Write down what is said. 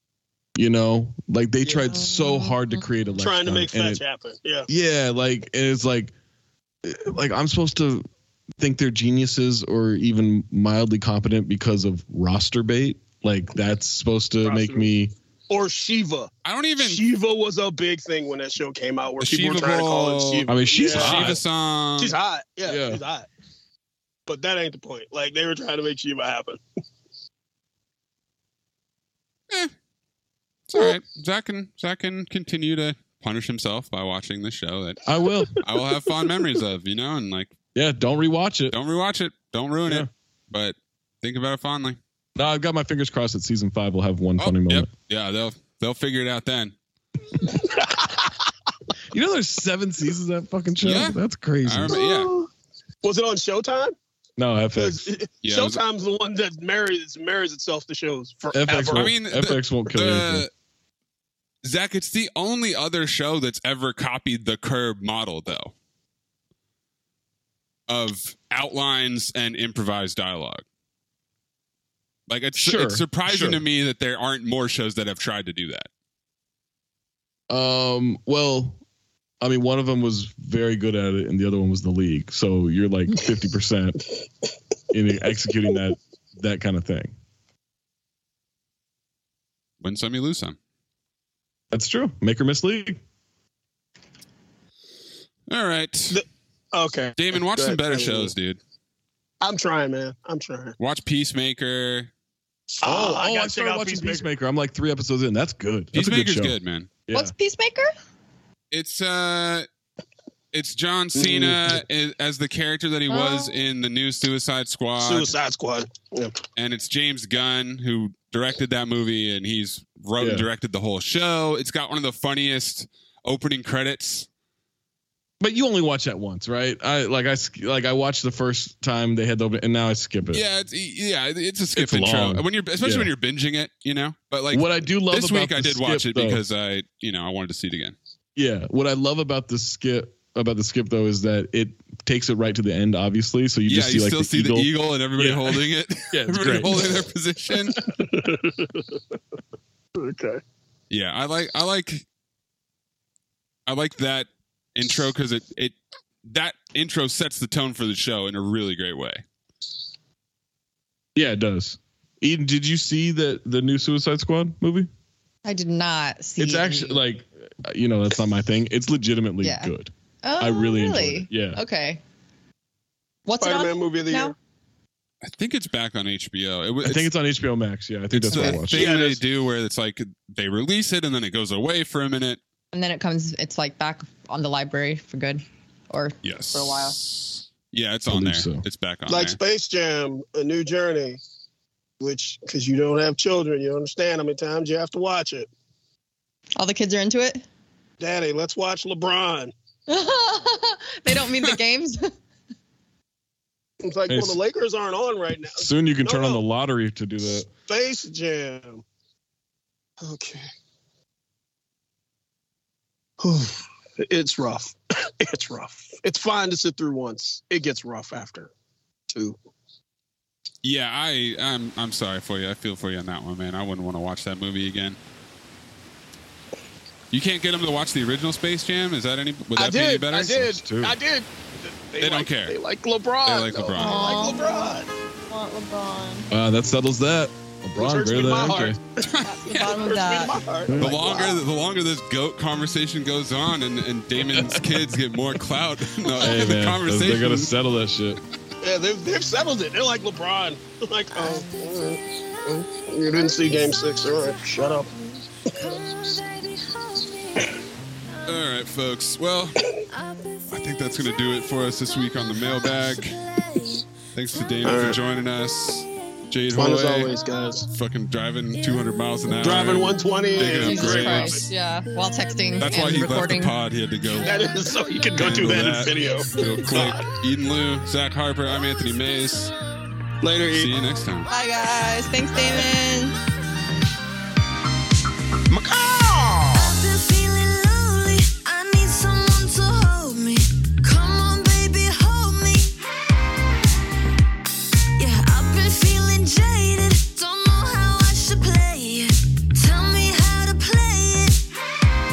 You know, like they tried so hard to create a lexicon, Trying to make and fetch it- happen. Yeah. Yeah, like and it's like, eh, like I'm supposed to think they're geniuses or even mildly competent because of roster bait. Like that's supposed to make Roster me. Or Shiva. I don't even Shiva was a big thing when that show came out where people Shiva were trying to call Ball. it Shiva. I mean, she's Yeah. hot. Shiva song. She's hot. Yeah, Yeah. she's hot. But that ain't the point. Like they were trying to make Shiva happen. It's all right. Zach can Zach can continue to punish himself by watching the show that I will. I will have fond memories of, you know, and like Yeah, don't rewatch it. don't rewatch it, don't ruin Yeah. it, but think about it fondly. No, I've got my fingers crossed that season five will have one Oh, funny yep. moment. Yeah, they'll they'll figure it out then. You know, there's seven seasons of that fucking show. Yeah. That's crazy. I remember, yeah. Was it on Showtime? No, FX. Because Yeah, it was- Showtime's the one that marries marries itself to shows forever. FX won't, I mean, the- FX won't kill anything. The, Zach, it's the only other show that's ever copied the curb model though. Of outlines and improvised dialogue. Like it's Sure, it's surprising sure. to me that there aren't more shows that have tried to do that. Um, well, I mean, one of them was very good at it, and the other one was the league. So you're like 50 percent in executing that that kind of thing. Win some, you lose some. That's true. Make or miss league. All right. Okay. Damon, watch Go some ahead, better Tyler. shows, dude. I'm trying, man. I'm trying. Watch Peacemaker. Oh, I oh, gotta I, check started out watching Peacemaker. Peacemaker. I'm like three episodes in. That's good. That's a good Peacemaker's show. good, man. Yeah. What's Peacemaker? It's uh it's John Cena i- as the character that he was in the new Suicide Squad, Suicide Squad. Yeah. and it's James Gunn who directed that movie, and he's wrote and Yeah. directed the whole show. It's got one of the funniest opening credits. But you only watch that once, right? I like I sk- like I watched the first time they had the open, and now I skip it. Yeah, it's, e, yeah, it's a skip It's intro long. when you're especially Yeah. when you're binging it, you know. But like what I do love this about week, I the did watch it skip, though- because I you know I wanted to see it again. yeah, what I love about the skip about the skip though is that it takes it right to the end, obviously. So you yeah, just see you like still the see eagle. the eagle and everybody Yeah. holding it. Yeah, it's everybody great. holding their position. Okay. yeah, I like I like I like that intro because it it that intro sets the tone for the show in a really great way. Yeah, it does. Eden, did you see the the new Suicide Squad movie? I did not see. It's actually like, uh, you know, that's not my thing. It's legitimately Yeah. good. Oh, I really? really, enjoyed it. Yeah, Okay. What's it Spider Man on? movie of the now? year. I think it's back on HBO. It, wa- I think it's on HBO Max. Yeah, I think it's that's what I the watched. thing Yeah, it they is. do where it's like they release it and then it goes away for a minute. And then it comes. It's like back on the library for good, or Yes, For a while. Yeah, it's I on there. believe so. It's back on Like there. Space Jam, A New Journey, which because you don't have children, you don't understand how many times you have to watch it. all the kids are into it. Daddy, let's watch LeBron. they don't mean the games. It's like, well, It's- the Lakers aren't on right now. Soon you can No, turn on no. the lottery to do that. Space Jam. Okay. Whew. it's rough. it's rough. It's fine to sit through once. It gets rough after two. Yeah, I I'm I'm sorry for you. I feel for you on that one, man. I wouldn't want to watch that movie again. You can't get them to watch the original Space Jam. Is that any? Would that I be any did. better? I did. Two. I did. They, They don't like- care. They like LeBron. They like though. LeBron. They like LeBron. Want LeBron? Uh, that settles that. Which LeBron hurts me greater in than my MJ. heart. That's the bottom of Hurts me in my that. heart. The The Like, longer wow. the longer this goat conversation goes on, and, and Damon's kids get more clout. No, Hey the man, conversation. they're gonna settle that shit. Yeah, they've, they've settled it. They're like LeBron. like, oh, all right. Oh, you didn't see game six. All right, shut up. All right, folks. Well, I think that's gonna do it for us this week on the mailbag. Thanks to David All for right. joining us. Jade Fun as Holloway, always, guys. fucking driving 200 miles an hour. Driving 120. Digging up Jesus graves. Christ. Yeah. While texting That's and why he recording. left the pod. He had to go. That is so you can go do handle that, in video. Real quick. Eden Liu, Zach Harper. I'm Anthony Mays. Later, Eden. See you next time. Bye, guys. Thanks, Damon. I've been feeling lonely. I need someone to hold me. Come on, baby, hold me. Yeah, I've been feeling jaded. Don't know how I should play it. Tell me how to play it.